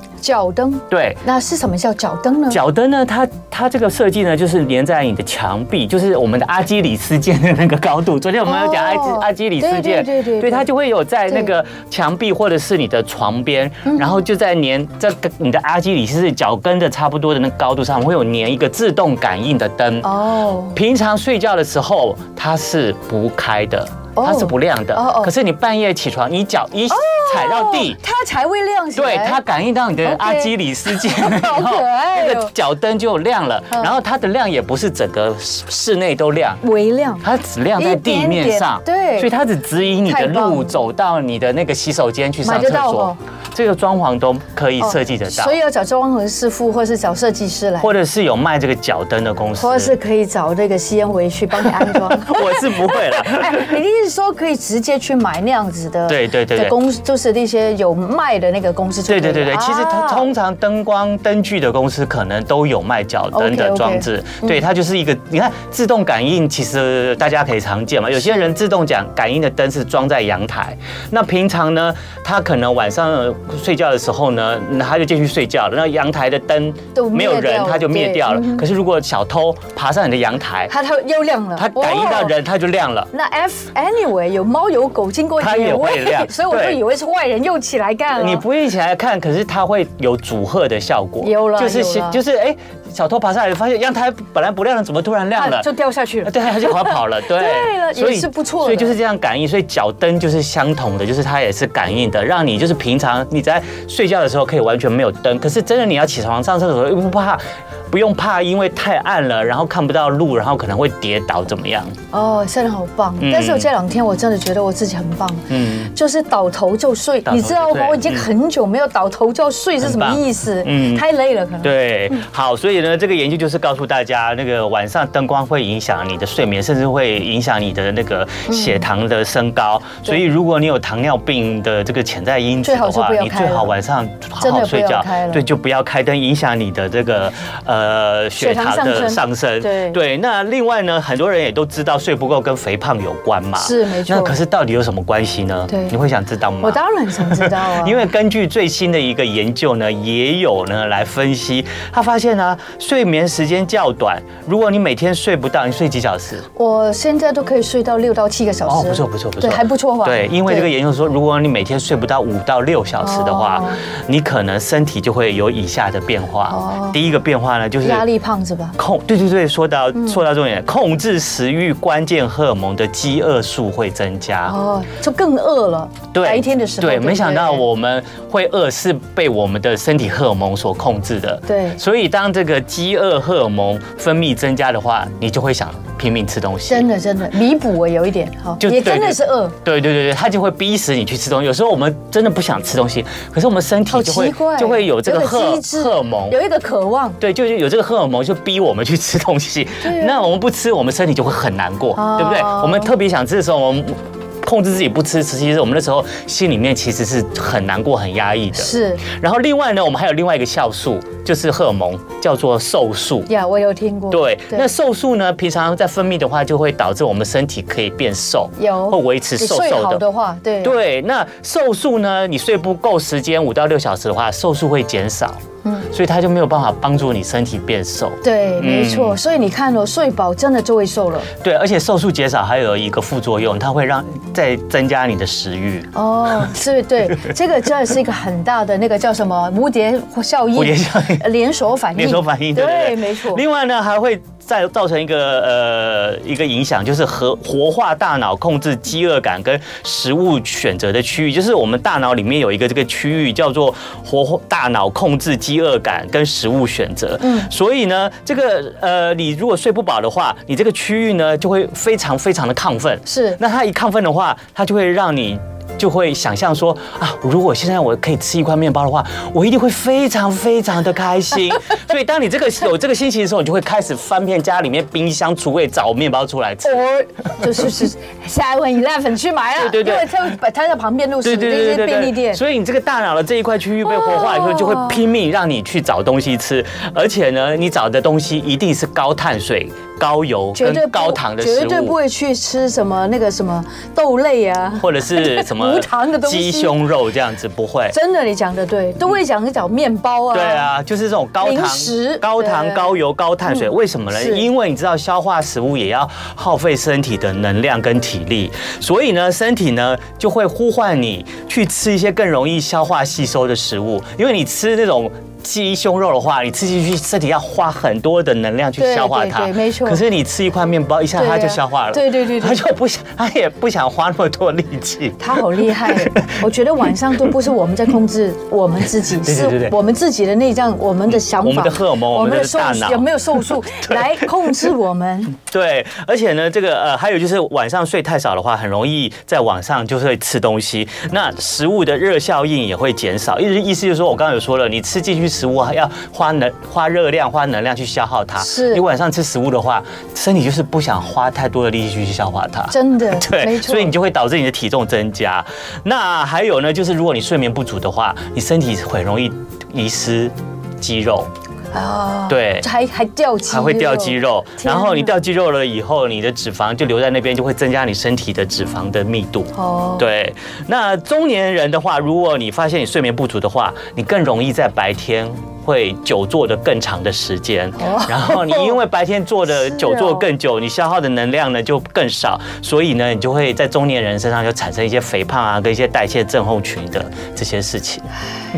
脚灯，对，那是什么叫脚灯呢？脚灯呢，它它这个设计呢，就是连在你的墙壁，就是我们的阿基里斯腱的那个高度。昨天我们有讲阿基、哦阿基里斯腱，对对对对它就会有在那个墙壁或者是你的床边，嗯然后就在粘这个你的阿基里斯脚跟的差不多的那个高度上，会有粘一个自动感应的灯。哦，平常睡觉的时候它是不开的，哦它是不亮的。哦哦可是你半夜起床，你脚一踩到地哦，它才会亮起来。对，它感应到你的 OK 阿基里斯腱， 好然后可爱哦那个脚灯就亮了，嗯然后它的亮也不是整个室室内都亮。微亮。它只亮在地面上，一点点对所以它只指引你的太棒路了走到你的那个洗手间去买上得厕到所哦，这个装潢都可以设计得到所，以要找装潢师傅，或是找设计师来，或者是有卖这个脚灯的公司，或是可以找那个吸烟回去帮你安装。 我是不会了。哎，你的意思说可以直接去买那样子的？对对对对的公司就是那些有卖的那个公司就对了。对对对，其实它啊通常灯光灯具的公司可能都有卖脚灯 OK，OK，嗯的装置，对，它就是一个，你看自动感应，其实大家可以常见嘛，有些人自动感感应的灯是装在阳台，那平常呢，他可能晚上呃睡觉的时候呢，他就进去睡觉了，那阳台的灯都没有灭掉人，了他就灭对嗯掉了。可是如果小偷爬上你的阳台，它它又亮了，他感应到哦。人，他就亮了。那 F anyway 有猫有狗经过它也会亮 所以我就对以为是外人又起来干了。你不会一起来看，可是它会有阻吓的效果。有啦就是有啦就是哎、小偷爬上来发现阳台本来不亮了，怎么突然亮了呃啊？就掉下去了。对，他就跑跑了，对，对了也是不错的所以就是这样感应，所以脚灯就是相同的，就是它也是感应的，让你就是平常你在睡觉的时候可以完全没有灯，可是真的你要起床上厕所又不怕，不用怕，因为太暗了，然后看不到路，然后可能会跌倒怎么样？哦，真的好棒！嗯但是我这两天我真的觉得我自己很棒，嗯就是倒头就睡，倒头你就睡知道吗？嗯我已经很久没有倒头就睡是什么很棒意思？嗯太累了可能。嗯对，好，所以呢，这个研究就是告诉大家，那个晚上灯光会影响你的睡眠，甚至会影响你的那个血糖的升高。所以，如果你有糖尿病的这个潜在因嗯子最好的是话不要，你开最好了晚上好真的好不睡要觉开了，对，就不要开灯，影响你的这个呃血血糖糖的上升上升。对对，那另外呢，很多人也都知道睡不够跟肥胖有关嘛，是没错那可是到底有什么关系呢？对你会想知道吗？我当然想知道啊， 因为为根据最新的一个研究呢，也有呢来分析，他发现呢、睡眠时间较短，如果你每天睡不到，你睡几小时？我现在都可以睡到六到七个小时，哦，不错不错不错，对，还不错吧？对，因为这个对研究说，如果你每天睡不到五到六小时的话哦，你可能身体就会有以下的变哦化。第一个变化呢，就是压力嗯胖子吧。控，对对对，说到说到重点，控制食欲关键荷尔蒙的饥饿素会增加。哦，就更饿了。对，白天的时候。对，不没想到我们会饿是被我们的身体荷尔蒙所控制的。对所以当这个饥饿荷尔蒙分泌增加的话，你就会想拼命吃东西。真的真的弥补我有一点哈，就也对真的对是饿。对对对对，它就会逼死你去吃东西。有时候我们真的不想吃东西，可是我们身好体就奇会怪，就会有这个有荷个机制荷尔蒙。有一个渴望。对，就是有这个荷尔蒙就逼我们去吃东西对啊，那我们不吃，我们身体就会很难过，哦对不对？我们特别想吃的时候，我们控制自己不吃，其实我们那时候心里面其实是很难过、很压抑的。是然后另外呢，我们还有另外一个酵素，就是荷尔蒙，叫做瘦素。呀，我有听过。对，那瘦素呢，平常在分泌的话，就会导致我们身体可以变瘦，有会维持你瘦睡瘦好的。的话，对。对，那瘦素呢？你睡不够时间五到六小时的话，瘦素会减少，嗯嗯，所以它就没有办法帮助你身体变瘦。对，没错，嗯所以你看哦，睡饱真的就会瘦了对，而且瘦素减少还有一个副作用，它会让再增加你的食欲。哦，是，对，这个真的是一个很大的那个叫什么蝴蝶效应，蝴蝶效应呃连锁反应，连锁反应，对不对，对？没错，另外呢，还会再造成一个呃一个影响，就是和活化大脑控制饥饿感跟食物选择的区域，就是我们大脑里面有一个这个区域叫做活化大脑控制饥饿感跟食物选择。嗯嗯，所以呢，这个呃，你如果睡不饱的话，你这个区域呢就会非常非常的亢奋。是那它一亢奋的话，它就会让你。就会想象说啊，如果现在我可以吃一块面包的话，我一定会非常非常的 开心。所以当你这个有这个心情的时候，你就会开始翻遍家里面冰箱、橱柜找面包出来吃。 or 就是是 Seven Eleven 去买了，对对对因为它把它在旁边路是那些便利店，所以你这个大脑的这一块区域被活化以后，哦就会拼命让你去找东西吃，而且呢，你找的东西一定是高碳水、高油绝对跟不高糖的绝食对不物，会去吃什么那个什么豆类啊。或者是什 么无糖的东西鸡胸肉这样子，不会。真的，你讲的对，都会讲讲面包啊。对，啊，就是这种高零糖食、高糖、对嗯高油、高碳水，为什么呢？是因为你知道消化食物也要耗费身体的能量跟体力，所以呢，身体呢就会呼唤你去吃一些更容易消化吸收的食物，因为你吃那种。鸡胸肉的话，你吃进去，身体要花很多的能量去对消化对它。对没错可是你吃一块面包，一下对啊它就消化了。对对对对它就不想，它也不想花那么多力气。他好厉害， 我觉得晚上都不是我们在控制 我们自己，对对对对是我们自己的内脏、我们的想法、我们的荷尔蒙我们的瘦大脑有没有瘦 素来控制我们？对，而且呢，这个呃，还有就是晚上睡太少的话，很容易在晚上就是会吃东西，那食物的热效应也会减少。意思意思就是说，我刚刚有说了，你吃进去食物啊要花能花热量、花能量去消耗它。是你晚上吃食物的话，身体就是不想花太多的力气去消化它。真的， 对，没错所以你就会导致你的体重增加。那还有呢，就是如果你睡眠不足的话，你身体很容易遗失肌肉。啊对还还掉肌，还会掉肌。肉，天然后你哪掉肌肉了以后，你的脂肪就留在那边，就会增加你身体的脂肪的密度。哦，对，那中年人的话，如果你发现你睡眠不足的话，你更容易在白天。会久坐的更长的时间，哦然后你因为白天坐的是哦久坐更久，你消耗的能量呢就更少，所以呢，你就会在中年人身上就产生一些肥胖啊，跟一些代谢症候群的这些事情。